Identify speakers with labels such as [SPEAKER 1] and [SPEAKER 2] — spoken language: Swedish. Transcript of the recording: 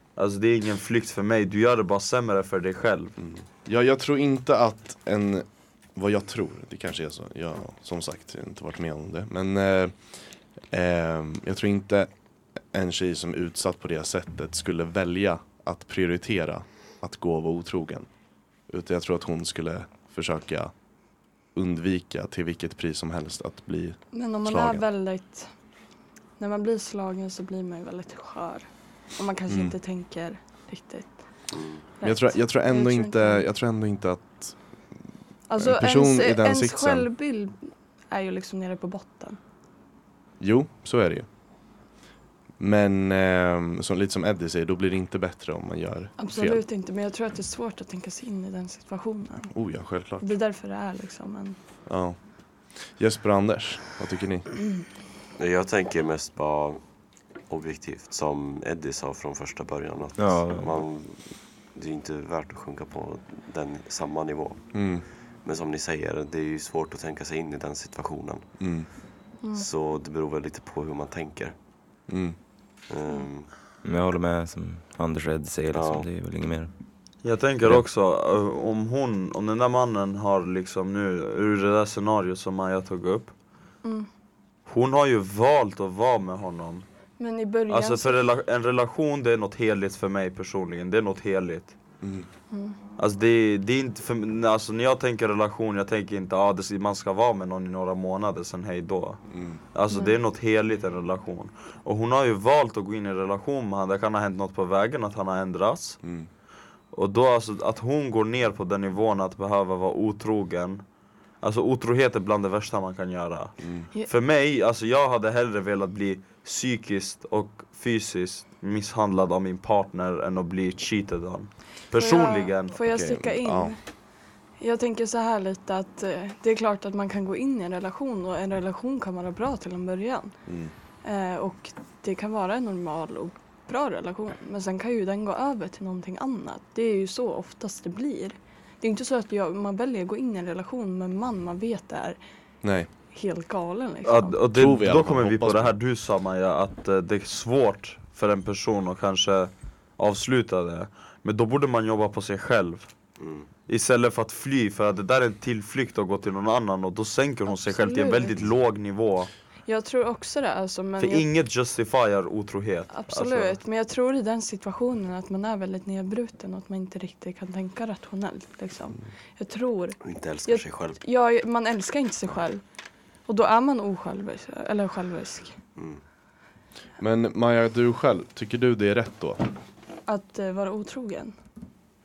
[SPEAKER 1] Alltså det är ingen flykt för mig, du gör det bara sämre för dig själv.
[SPEAKER 2] Ja, jag tror inte att en vad jag tror, det kanske är så. Jag har som sagt inte varit med om det. Men eh, eh, jag tror inte en tjej som är utsatt på det sättet skulle välja att prioritera att gå och vara otrogen. Utan jag tror att hon skulle försöka undvika till vilket pris som helst att bli
[SPEAKER 3] Men om man
[SPEAKER 2] Slagen.
[SPEAKER 3] är väldigt, när man blir slagen så blir man ju väldigt skör. Och man kanske
[SPEAKER 2] Mm.
[SPEAKER 3] inte tänker riktigt.
[SPEAKER 2] Men jag tror,
[SPEAKER 3] rätt.
[SPEAKER 2] jag, tror ändå
[SPEAKER 3] tror
[SPEAKER 2] inte,
[SPEAKER 3] inte-
[SPEAKER 2] jag tror ändå inte att
[SPEAKER 3] Alltså
[SPEAKER 2] en person
[SPEAKER 3] ens,
[SPEAKER 2] i den
[SPEAKER 3] ens
[SPEAKER 2] sitsen-
[SPEAKER 3] självbild är ju liksom nere på botten.
[SPEAKER 2] Jo, så är det ju Men eh, som, lite som Eddie säger, då blir det inte bättre om man gör
[SPEAKER 3] Absolut
[SPEAKER 2] fel
[SPEAKER 3] inte, men jag tror att det är svårt att tänka sig in i den situationen.
[SPEAKER 2] Oh ja, självklart
[SPEAKER 3] Det är därför det är liksom en...
[SPEAKER 2] ja. Jesper och Anders, vad tycker ni?
[SPEAKER 4] Nej, Mm. Jag tänker mest bara objektivt som Eddie sa från första början. Att
[SPEAKER 5] Ja.
[SPEAKER 4] man, det är inte värt att sjunka på den samma nivå.
[SPEAKER 2] Mm,
[SPEAKER 4] Men som ni säger, det är ju svårt att tänka sig in i den situationen.
[SPEAKER 2] mm,
[SPEAKER 4] Så det beror väl lite på hur man tänker.
[SPEAKER 2] mm.
[SPEAKER 3] Mm.
[SPEAKER 4] Ehm,
[SPEAKER 5] Men jag håller med som Anders Red säger, liksom.
[SPEAKER 4] Ja.
[SPEAKER 5] det är väl inget mer.
[SPEAKER 1] Jag tänker också, eh, om hon, om den där mannen har liksom nu, ur det där scenariot som Maja tog upp
[SPEAKER 3] Mm.
[SPEAKER 1] Hon har ju valt att vara med honom
[SPEAKER 3] Men i början...
[SPEAKER 1] Alltså för rela- en relation det är något heligt för mig personligen, det är något heligt
[SPEAKER 2] Mm.
[SPEAKER 1] Alltså det, det är inte för mig- alltså när jag tänker relation, jag tänker inte att ah, det- man ska vara med någon i några månader, sen hej då Alltså det är något heligt i en relation Och hon har ju valt att gå in i en relation med honom, det kan ha hänt något på vägen, att han har ändrats
[SPEAKER 2] Mm.
[SPEAKER 1] och då alltså att hon går ner på den nivån att behöva vara otrogen Alltså otrohet är bland det värsta man kan göra
[SPEAKER 2] Mm.
[SPEAKER 3] Ja.
[SPEAKER 1] För mig, alltså jag hade hellre velat bli psykiskt och fysiskt misshandlad av min partner än att bli cheated on Personligen
[SPEAKER 3] Får jag,
[SPEAKER 2] Okej,
[SPEAKER 3] får
[SPEAKER 2] mm,
[SPEAKER 3] jag sticka in?
[SPEAKER 2] ja.
[SPEAKER 3] Jag tänker så här lite att eh, det är klart att man kan gå in i en relation och en relation kan vara bra till en början.
[SPEAKER 2] Mm.
[SPEAKER 3] Eh, och det kan vara en normal och bra relation. Men sen kan ju den gå över till någonting annat. Det är ju så oftast det blir. Det är inte så att jag, man väljer att gå in i en relation med en man man vet är
[SPEAKER 2] Nej,
[SPEAKER 3] helt galen liksom.
[SPEAKER 1] Ja, d- och
[SPEAKER 2] Tror vi i
[SPEAKER 1] det,
[SPEAKER 2] alla
[SPEAKER 1] Då
[SPEAKER 2] fall,
[SPEAKER 1] kommer vi på
[SPEAKER 2] hoppas
[SPEAKER 1] det
[SPEAKER 2] vi.
[SPEAKER 1] här du sa Maja, att eh, det är svårt för en person att kanske avsluta det Men då borde man jobba på sig själv
[SPEAKER 4] Mm.
[SPEAKER 1] Istället för att fly, för att det där är en tillflykt att gå till någon annan och då sänker hon sig själv till en
[SPEAKER 3] Absolut.
[SPEAKER 1] väldigt låg nivå
[SPEAKER 3] Jag tror också det alltså. Men
[SPEAKER 1] För
[SPEAKER 3] jag,
[SPEAKER 1] inget justifierar otrohet
[SPEAKER 3] Absolut,
[SPEAKER 1] Alltså,
[SPEAKER 3] men jag tror i den situationen att man är väldigt nedbruten och att man inte riktigt kan tänka rationellt. Liksom. Jag tror,
[SPEAKER 4] och inte älskar
[SPEAKER 3] Jag-
[SPEAKER 4] sig själv.
[SPEAKER 3] ja, man älskar inte sig själv och då är man osjälvisk, eller självisk.
[SPEAKER 4] Mm.
[SPEAKER 2] men Maja du själv, tycker du det är rätt då?
[SPEAKER 3] Att eh, vara otrogen.